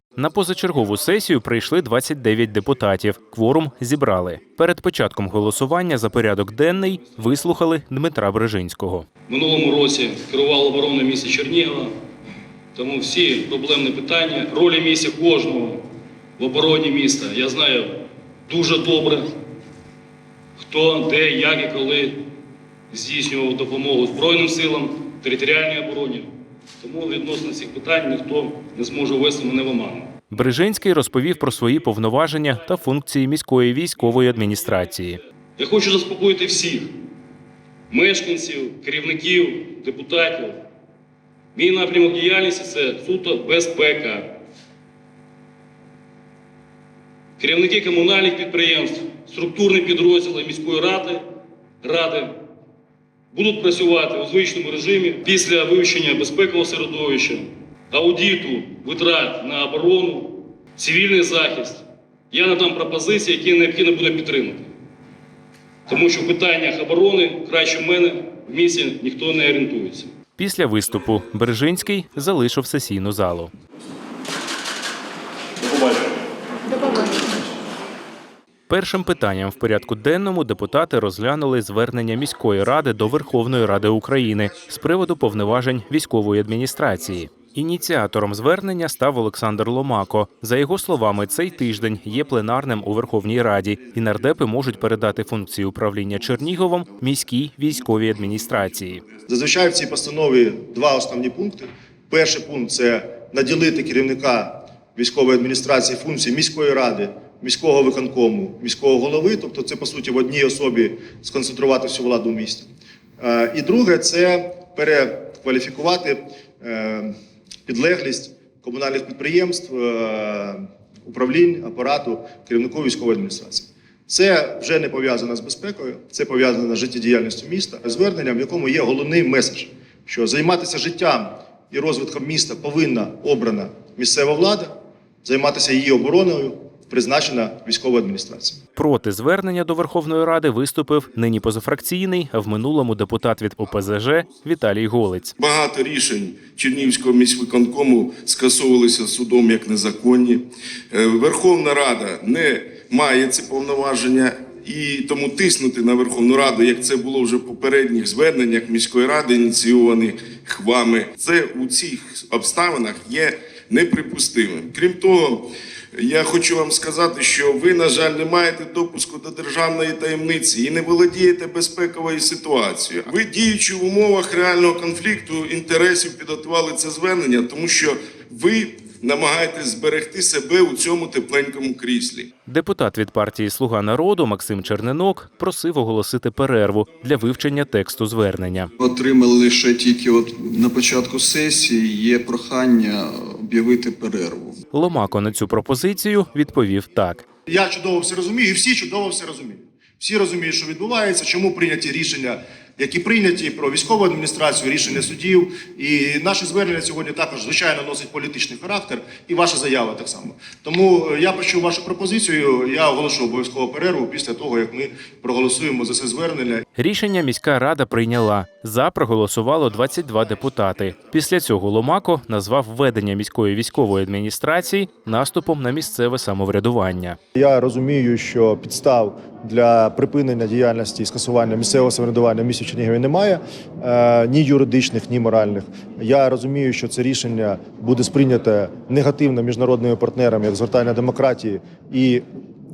На позачергову сесію прийшли 29 депутатів. Кворум зібрали. Перед початком голосування за порядок денний вислухали Дмитра Брижинського. Минулому році керував обороною міста Чернігова. Тому всі проблемні питання, ролі місця кожного в обороні міста я знаю дуже добре, хто, де, як і коли здійснював допомогу Збройним силам, територіальній обороні. Тому відносно цих питань ніхто не зможе ввести мене в оману. Брижинський розповів про свої повноваження та функції міської військової адміністрації. Я хочу заспокоїти всіх мешканців, керівників, депутатів. Мій напрямок діяльності це суто безпека. Керівники комунальних підприємств, структурні підрозділи міської ради, ради будуть працювати у звичному режимі після вивчення безпекового середовища, аудиту витрат на оборону, цивільний захист. Я надам пропозиції, які необхідно буде підтримати. Тому що в питаннях оборони краще в мене в місті ніхто не орієнтується. Після виступу Бережинський залишив сесійну залу. Першим питанням в порядку денному депутати розглянули звернення міської ради до Верховної Ради України з приводу повноважень військової адміністрації. Ініціатором звернення став Олександр Ломако. За його словами, цей тиждень є пленарним у Верховній Раді, і нардепи можуть передати функції управління Черніговом міській військовій адміністрації. Зазвичай в цій постанові два основні пункти. Перший пункт це наділити керівника військової адміністрації функції міської ради, міського виконкому, міського голови, тобто це по суті в одній особі сконцентрувати всю владу в місті. Е, І друге це перекваліфікувати е, підлеглість комунальних підприємств, е, управлінь, апарату, керівнику військової адміністрації. Це вже не пов'язано з безпекою, це пов'язано з життєдіяльністю міста, зверненням, в якому є головний меседж, що займатися життям і розвитком міста повинна обрана місцева влада, займатися її обороною призначена військова адміністрація. Проти звернення до Верховної Ради виступив нині позафракційний, а в минулому депутат від ОПЗЖ Віталій Голець. Багато рішень Чернігівського міськвиконкому скасовувалися судом як незаконні. Е, Верховна Рада не має ці повноваження. І тому тиснути на Верховну Раду, як це було вже в попередніх зверненнях міської ради, ініційованих вами, це у цих обставинах є неприпустимим. Крім того, я хочу вам сказати, що ви, на жаль, не маєте допуску до державної таємниці і не володієте безпековою ситуацією. Ви діючи в умовах реального конфлікту інтересів підготували це звернення, тому що ви намагаєтесь зберегти себе у цьому тепленькому кріслі. Депутат від партії Слуга народу Максим Черненок просив оголосити перерву для вивчення тексту звернення. Отримали лише тільки от на початку сесії є прохання об'явити перерву. Ломако на цю пропозицію відповів так. Я чудово все розумію, і всі чудово все розуміють. Всі розуміють, що відбувається, чому прийняті рішення, які прийняті про військову адміністрацію, рішення судів. І наше звернення сьогодні також звичайно носить політичний характер, і ваша заява так само. Тому е, я почув вашу пропозицію. Я оголошу обов'язково перерву після того, як ми проголосуємо за це звернення. Рішення міська рада прийняла. За проголосувало 22 депутати. Після цього Ломако назвав введення міської військової адміністрації наступом на місцеве самоврядування. Я розумію, що підстав для припинення діяльності і скасування місцевого самоврядування в місті Чернігові немає е, ні юридичних, ні моральних. Я розумію, що це рішення буде сприйняте негативно міжнародними партнерами як звертання демократії і